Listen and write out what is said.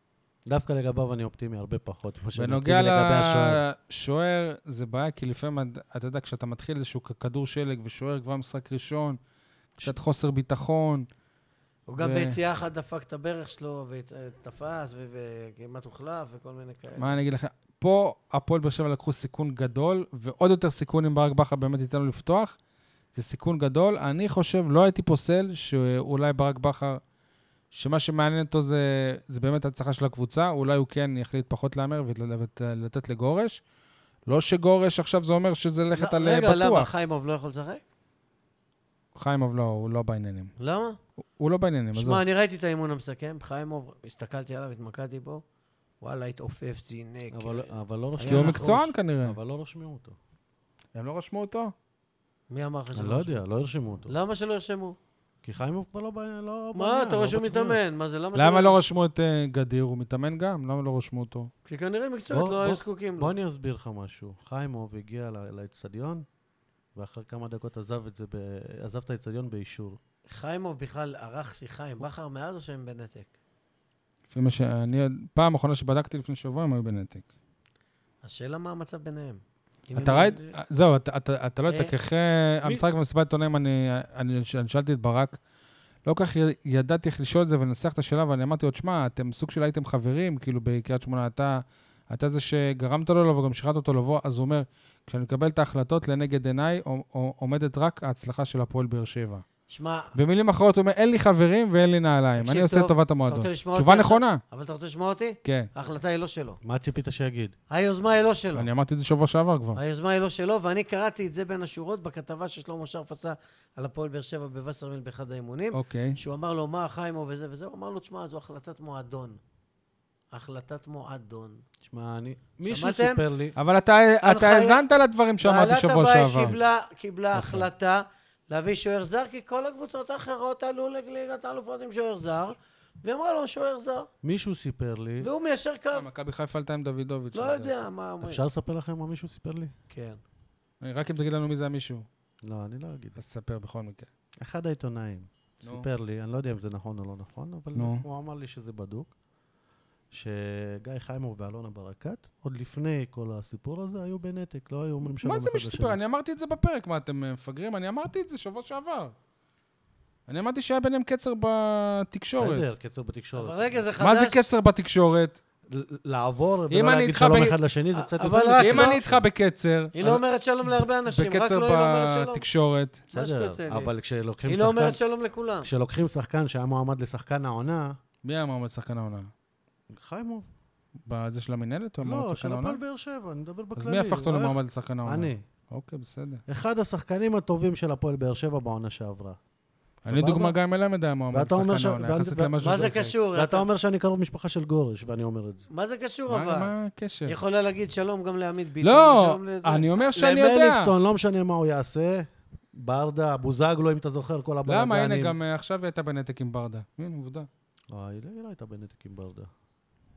דווקא לגביו אני אופטימי הרבה פחות. ממה שאני בנוגע אופטימי לגבי השוער. לשוער, זה בעיה, כי לפעמים, אתה- אתה יודע, כשאתה מתחיל איזשהו כ- כדור שלג ושוער כבר משחק ראשון, קצת חוסר ביטחון. הוא גם ו- ביציאה אחת דפק את הברך שלו, ותפס, ו- וכמעט הוחלף, וכל מיני כאלה. מה אני אגיד לך? פה הפועל באר שבע לקחו סיכון גדול, ועוד יותר סיכון אם ברק בכר באמת ייתן לו לפתוח. זה סיכון גדול. אני חושב, לא הייתי פוסל שאולי ברק בכר, שמה שמעניין אותו זה, זה באמת ההצלחה של הקבוצה, אולי הוא כן יחליט פחות להמר ולתת לגורש. לא שגורש עכשיו זה אומר שזה ללכת לא, על אה, רגע, למה? בטוח. חיימוב לא יכול לשחק? חיימוב לא, הוא לא בעניינים. למה? הוא- הוא לא בעניינים, עזוב. שמע, אני ראיתי את האימון המסכם, חיימוב, הסתכלתי עליו, התמקדתי בו, וואלה, התעופף, זינק. אבל, אבל לא כי הוא רושמים אנחנו- מקצוען כנראה. אבל לא רשמו אותו. הם לא רשמו אותו? מי אמר לך אני שלא לא רשמו? יודע, לא הרשמו אותו. למה שלא ירשמו? כי חיימוב כבר לא בעניין. לא מה, בעניין, אתה לא רשום בתמונה. מתאמן, מה זה, למה למה לא רשמו את אה, גדיר? הוא מתאמן גם? למה לא רשמו אותו? כי כנראה מקצועית בוא- לא היו בוא- זקוקים לו. בוא אני אסביר לך משהו. חיימוב הגיע ל- לאצטדיון, ואחר כמה דקות עזב את זה, ב... עזב את האצטדיון באישור. חיימוב בכלל ערך שיחה עם בכר מאז או שהם בנתק? לפי מה שאני... פעם אחרונה שבדקתי לפני שבוע הם היו בנתק. השאלה מה המצב ביניהם. אם אתה הם- ראית... זהו, אתה- אתה אתה לא אה, היית, כי אחרי המשחק במסיבת עיתונאים, אני אני ש- אני שאלתי את ברק, לא כל כך י- ידעתי איך לשאול את זה ולנסח את השאלה, אבל אני אמרתי לו, תשמע, אתם סוג של הייתם חברים, כאילו, בקריית שמונה, אתה... אתה זה שגרמת לו לבוא, גם שחררת אותו לבוא, אז הוא אומר, כשאני מקבל את ההחלטות לנגד עיניי, עו- עו- עומדת רק ההצלחה של הפועל באר שבע. שמע, במילים אחרות, הוא אומר, אין לי חברים ואין לי נעליים, תקשיב אני עושה טוב, את טובת אתה המועדון. רוצה לשמוע אותי? תשובה עכשיו? נכונה, אבל אתה רוצה לשמוע אותי? כן. ההחלטה היא לא שלו. מה ציפית שיגיד? היוזמה היא לא שלו. אני אמרתי את זה שבוע שעבר כבר. היוזמה היא לא שלו, ואני קראתי את זה בין השורות בכתבה ששלמה שרף עשה על הפועל באר שבע בווסרמיל באחד האימונים. אוקיי. שהוא אמר לו, מה חיימו וזה וזה, הוא אמר לו, תשמע, זו החלטת מועדון. החלטת מועדון. תשמע, אני... מישהו שמעתם? סיפר לי... אבל אתה אתה הנחיה- האזנת לדברים שאמרתי שבוע בעלת שעבר. אוקיי. הבית קיבלה, קיבלה יפה. החלטה להביא שוער זר, כי כל הקבוצות האחרות עלו לליגת האלופות עם שוער זר, והיא אמרה לו, שוער זר, מישהו סיפר לי... והוא מיישר קו. אה, מכבי חיפה עלתה עם דוידוביץ'. לא אבל- יודע מה אומרים. אפשר לספר לכם מה מישהו סיפר לי? כן. רק אם תגיד לנו מי זה המישהו, לא, אני לא אגיד. אז תספר בכל מקרה. אחד העיתונאים נו. סיפר לי, אני לא יודע אם זה נכון או לא נכון, אבל נו. הוא אמר לי שזה בדוק, שגיא חיימוב ואלונה ברקת, עוד לפני כל הסיפור הזה, היו בנתק, לא היו אומרים שלום מה זה אחד מישהו לשני. סיפר? אני אמרתי את זה בפרק, מה, אתם אה, מפגרים? אני אמרתי את זה שבוע שעבר. אני אמרתי שהיה ביניהם קצר בתקשורת. בסדר, קצר בתקשורת. אבל רגע, זה חדש. מה זה קצר בתקשורת? ל- לעבור אני ולא להגיד איתך שלום ב- אחד לשני זה קצת אבל יותר... רק מדי. אם לא- אני איתך בקצר, היא לא אומרת שלום להרבה אנשים, רק בקצר לו היא לא אומרת שלום. בתקשורת, בסדר, שטות אלה? אבל כשלוקחים היא לא שחקן... אומרת שלום לכולם. כשלוקחים שחקן שהיה מועמד לשחקן העונה, מי אמר מועד שחקן העונה? חיימוב. בזה של המינהלת או מועד לא, שחקן של העונה? הפועל באר שבע, אני מדבר בכללי. אז מי הפך אותו לא למועמד לשחקן העונה? אני. אוקיי, בסדר. אחד השחקנים הטובים של הפועל באר שבע בעונה שעברה. אני סבבה? דוגמה גם מלמד היה מועמד ואתה אומר לשחקן ש- העונה, ואני- יחסית ו- למה מה שזה זה יקרה. קשור? ואתה אתה- אומר שאני קרוב משפחה של גורש, ואני אומר את זה. מה זה קשור מה- אבל? מה הקשר? היא יכולה להגיד שלום גם לעמית ביטון. לא, ושלום לזה. אני אומר שאני יודע. למליקסון, לא משנה מה הוא יעשה, ברדה, בוזגלו, אם אתה זוכר, כל הבלאגנים. למה? הנה, גם אה, עכשיו היא הייתה בנתק עם ברדה. הנה, עובדה. אה, היא לא- היא לא הייתה בנתק עם ברדה.